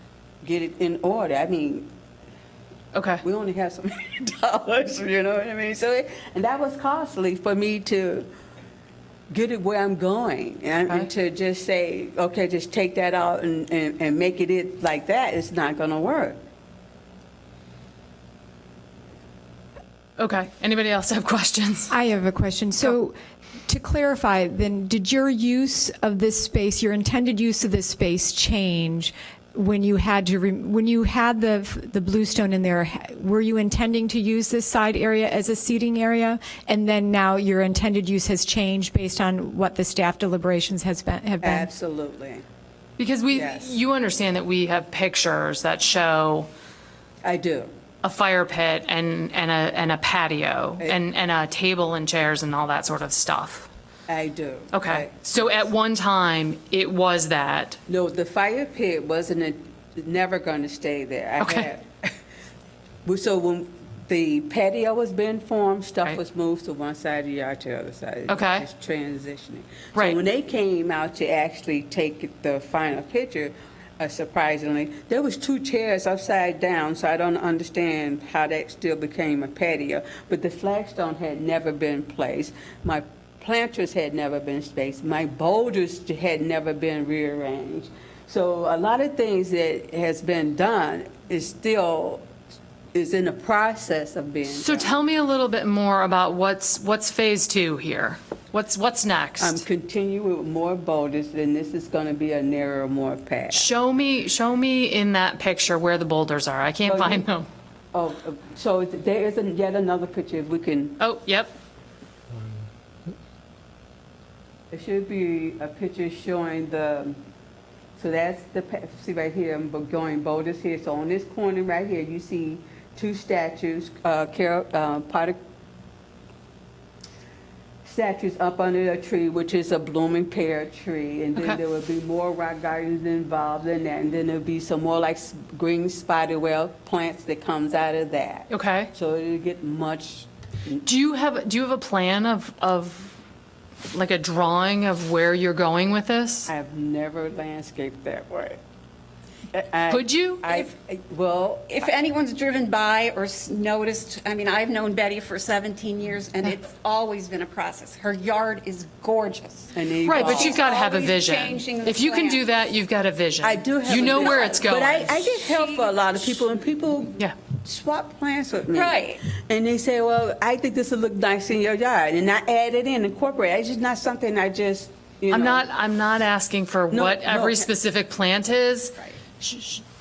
Get it in order. I mean, okay. we only have so many dollars, you know what I mean? So, it- and that was costly for me to get it where I'm going. And, Uh-huh. and to just say, okay, just take that out and, and, and make it it like that, it's not gonna work. Okay, anybody else have questions? I have a question. So to clarify, then, did your use of this space, your intended use of this space change when you had to, re- when you had the, the bluestone in there? ha- Were you intending to use this side area as a seating area? And then now your intended use has changed based on what the staff deliberations has been, have been? Absolutely. Because we, Yes. you understand that we have pictures that show I do. a fire pit and, and a, and a patio and, and a table and chairs and all that sort of stuff. I do. Okay, I- so at one time, it was that, No, the fire pit wasn't, a- never going to stay there. I Okay. had- Well, So when the patio was being formed, stuff Right. was moved to one side of the yard to the other side. Okay. Just transitioning. Right. So when they came out to actually take the final picture, uh, surprisingly, there was two chairs upside down, so I don't understand how that still became a patio. But the flagstone had never been placed. My planters had never been spaced. My boulders had never been rearranged. So a lot of things that has been done is still, is in the process of being so done. tell me a little bit more about what's, what's phase two here? What's, what's I'm next? continuing with more boulders, and this is going to be a narrower, more path. Show me, show me in that picture where the boulders are, I can't Oh, you- find them. Oh, uh, so there is an- yet another picture, if we can, Oh, yep, there should be a picture showing the, so that's the, pa- see right here, I'm going boulders here. So on this corner right here, you see two statues, uh, Carol, uh, Potter statues up under a tree, which is a blooming pear tree. And Okay. then there will be more rock gardens involved in that. And then there'll be some more like s- green spiderweb plants that comes out of that. okay. So it'll get much, Do you have, do you have a plan of, of, like a drawing of where you're going with this? I have never landscaped that way. I- I- Could you? I, well, If anyone's driven by or s- noticed, I mean, I've known Betty for 17 years, and it's always been a process. Her yard is gorgeous. and they Right, but evolve. you've got to have a Always vision. changing the If you can do plans. that, you've got a vision. I do have. You a know bit- where it's going. But I, I get help for a lot of people, and people Yeah. swap plants with me. Right. And they say, well, I think this will look nice in your yard, and I add it in, incorporate. It's just not something I just, you know. I'm not, I'm not asking for No, what no. every specific plant is. Sh- sh-